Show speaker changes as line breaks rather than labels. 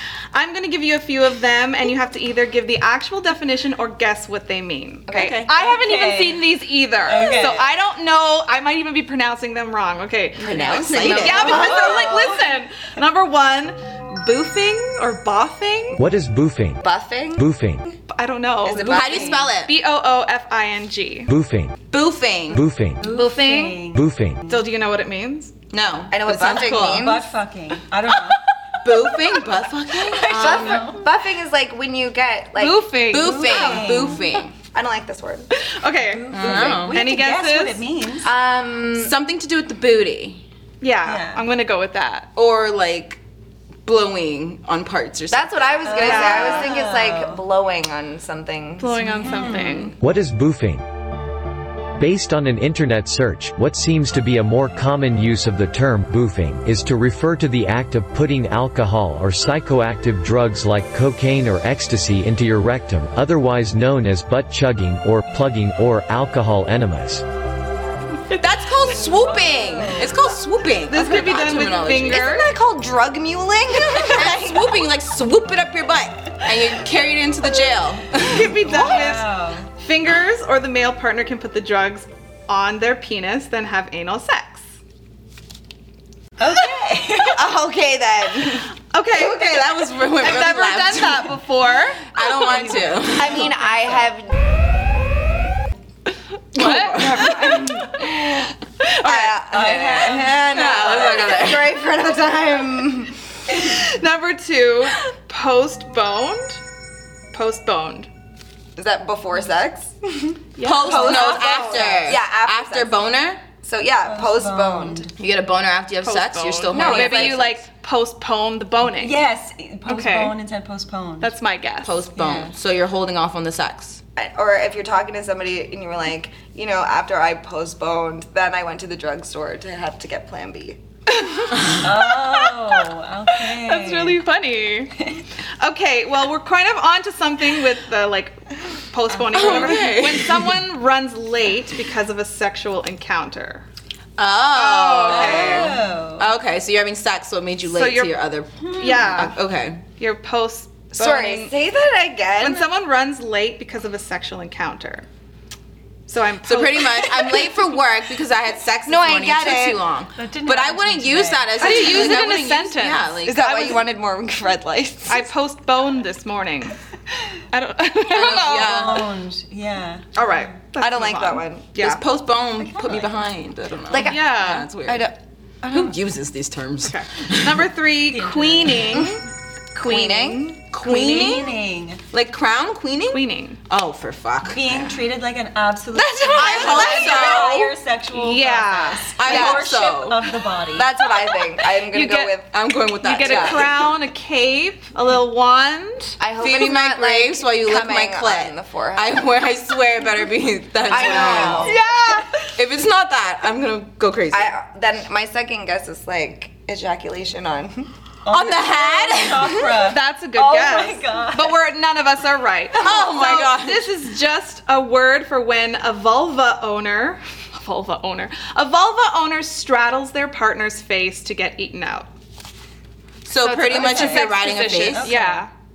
I'm going to give you a few of them and you have to either give the actual definition or guess what they mean. Okay.
Okay.
I haven't even
Okay.
seen these either.
Okay.
So I don't know. I might even be pronouncing them wrong. Okay.
Pronouncing
Yeah,
it.
because I'm like, listen. Number one, boofing or boffing.
What is boofing?
Buffing.
Boofing.
I don't know.
How do you spell it?
B o o f i n g.
Boofing.
Boofing.
Boofing.
Boofing.
Boofing.
So do you know what it means?
No.
I know what
That
buffing
sounds cool.
means.
Butt fucking. I don't know.
Boofing. Butt fucking.
Buff- buffing is like when you get like.
Boofing.
Boofing. Boofing.
I don't like this word.
Okay.
Oh.
Any
We have to guess what
guesses?
it means.
Um.
Something to do with the booty
Yeah,
Yeah.
I'm gonna go with that.
or like blowing on parts or something.
That's what I was gonna say. I was thinking it's
Ah.
like blowing on something.
Blowing on something.
What is boofing? Based on an internet search, what seems to be a more common use of the term boofing is to refer to the act of putting alcohol or psychoactive drugs like cocaine or ecstasy into your rectum, otherwise known as butt chugging or plugging or alcohol enemas.
That's called swooping. It's called swooping.
This could be done with
Terminology.
finger.
Isn't that called drug muling?
That's swooping, like swoop it up your butt, and you carry it into the jail.
It could be done
Wow.
with fingers, or the male partner can put the drugs on their penis, then have anal sex.
Okay.
okay then.
Okay.
Okay, that was went
I've
really
never done
left.
that before.
I don't want to.
I mean, I have.
What?
I have.
let's not go there.
Great for another time.
Number two, post boned. Post boned.
Is that before sex?
Post, no, it's
Post-
after.
Yeah, after sex.
boner.
So yeah, postponed.
You get a boner after you have sex. You're still
no.
horny.
Maybe you like postpone the boning.
yes. Postpone instead postpone.
That's my guess.
post bone. So you're holding off on the sex.
Or if you're talking to somebody and you were like, you know, after I postponed, then I went to the drugstore to have to get Plan B.
oh, okay.
That's really funny. Okay, well, we're kind of on to something with the like postponing or whatever.
Okay.
When someone runs late because of a sexual encounter.
Oh.
Okay.
Oh.
Okay, so you're having sex, so it made you late
you're- Hmm.
to your other.
Yeah,
uh, Okay.
you're post
Sorry,
burning.
say that again.
When someone runs late because of a sexual encounter. So I'm
So pretty much, I'm late for work because I had sex.
No,
this
I
morning.
get
took
it.
Too long.
That didn't
but I
happen to
wouldn't
me
use
today.
that as.
I didn't
like,
use it in a
wouldn't use-
sentence.
yeah, like
Is that
I
why
was-
you wanted more red lights?
I postponed this morning. I don't. I don't know.
yeah.
Owned. Yeah.
All right.
I don't
Let's
like
move
that
on.
one.
This
Yeah.
postpone put me behind. I don't know.
Like,
yeah.
that's weird.
I don't.
Who uses these terms?
Okay. Number three, queening.
Queening?
Queening,
Meaning
like crown queening.
Queening.
Oh, for fuck.
being treated like an absolute
That's what I
hope so.
entire sexual
Yeah.
I
Yeah.
hope so.
of the body.
That's what I think. I'm gonna
You
go
get-
with.
I'm going with
You
that.
get a
yeah.
crown, a cape, a little wand.
I hope
Feed
it's
my
not
grapes
like
while you lick my
coming
clit.
on the forehead.
I swear, I swear, it better be that.
I know.
Yeah.
If it's not that, I'm gonna go crazy.
I, then my second guess is like ejaculation on.
On the head.
Chakra.
That's a good
Oh
guess.
my God.
But we're none of us are right.
Oh my
So
God.
This is just a word for when a vulva owner, a vulva owner, a vulva owner straddles their partner's face to get eaten out.
So,
it's
pretty
a-
much,
it's a
if you're
sex
riding a
position.
face.
Yeah.